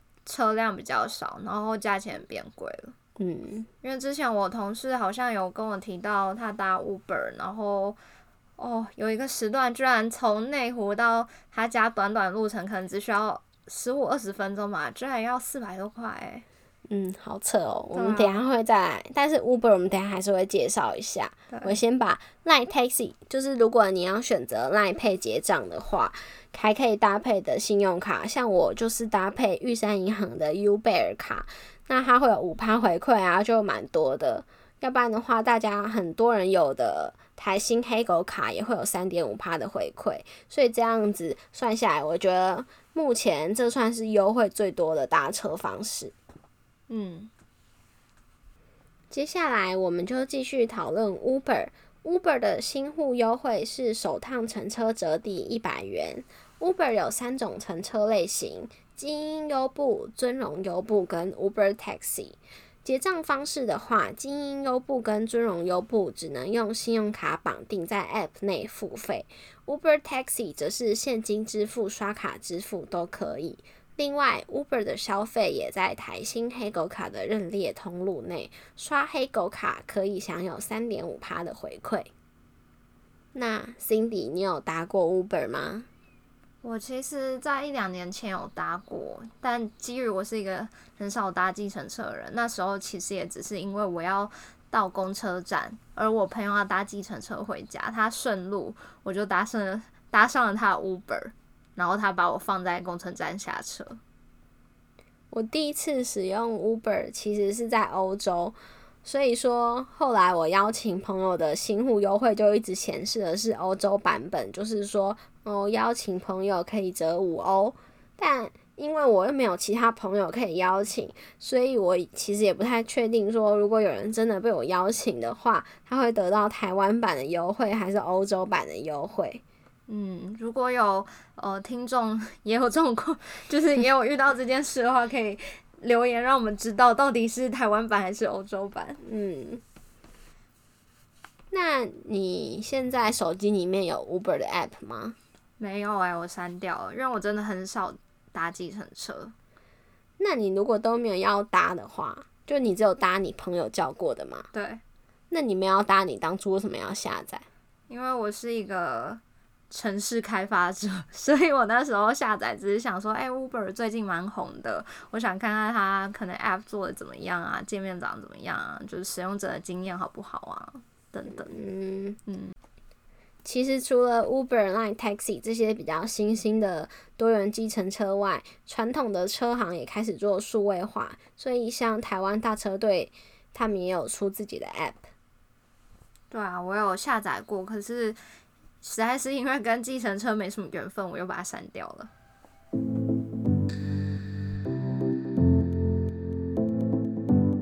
车辆比较少，然后价钱变贵了。嗯，因为之前我同事好像有跟我提到，他搭 Uber，然后哦，有一个时段居然从内湖到他家短短路程，可能只需要十五二十分钟嘛，居然要四百多块。嗯，好扯哦。我们等下会再，但是 Uber 我们等下还是会介绍一下。我先把 Line Taxi，就是如果你要选择 Line Pay 结账的话，还可以搭配的信用卡，像我就是搭配玉山银行的 U 贝尔卡，那它会有五趴回馈啊，就蛮多的。要不然的话，大家很多人有的台新黑狗卡也会有三点五趴的回馈，所以这样子算下来，我觉得目前这算是优惠最多的搭车方式。嗯，接下来我们就继续讨论 Uber。Uber 的新户优惠是首趟乘车折抵一百元。Uber 有三种乘车类型：精英优步、尊荣优步跟 Uber Taxi。结账方式的话，精英优步跟尊荣优步只能用信用卡绑定在 App 内付费，Uber Taxi 则是现金支付、刷卡支付都可以。另外，Uber 的消费也在台新黑狗卡的认列通路内，刷黑狗卡可以享有三点五趴的回馈。那 Cindy，你有搭过 Uber 吗？我其实，在一两年前有搭过，但基于我是一个很少搭计程车的人，那时候其实也只是因为我要到公车站，而我朋友要搭计程车回家，他顺路，我就搭上了搭上了他的 Uber，然后他把我放在工程站下车。我第一次使用 Uber 其实是在欧洲，所以说后来我邀请朋友的新户优惠就一直显示的是欧洲版本，就是说哦邀请朋友可以折五欧，但因为我又没有其他朋友可以邀请，所以我其实也不太确定说如果有人真的被我邀请的话，他会得到台湾版的优惠还是欧洲版的优惠。嗯，如果有呃听众也有这种过，就是也有遇到这件事的话，可以留言让我们知道到底是台湾版还是欧洲版。嗯，那你现在手机里面有 Uber 的 app 吗？没有哎、我删掉了，因为我真的很少搭计程车。那你如果都没有要搭的话，就你只有搭你朋友叫过的吗？对，那你没有要搭，你当初为什么要下载？因为我是一个城市开发者，所以我那时候下载只是想说，哎、u b e r 最近蛮红的，我想看看它可能 App 做的怎么样啊，界面长怎么样啊，就是使用者的经验好不好啊，等等。嗯嗯，其实除了 Uber、Line、Taxi 这些比较新兴的多元计程车外，传统的车行也开始做数位化，所以像台湾大车队，他们也有出自己的 App。对啊，我有下载过，可是实在是因为跟计程车没什么缘分，我又把它删掉了。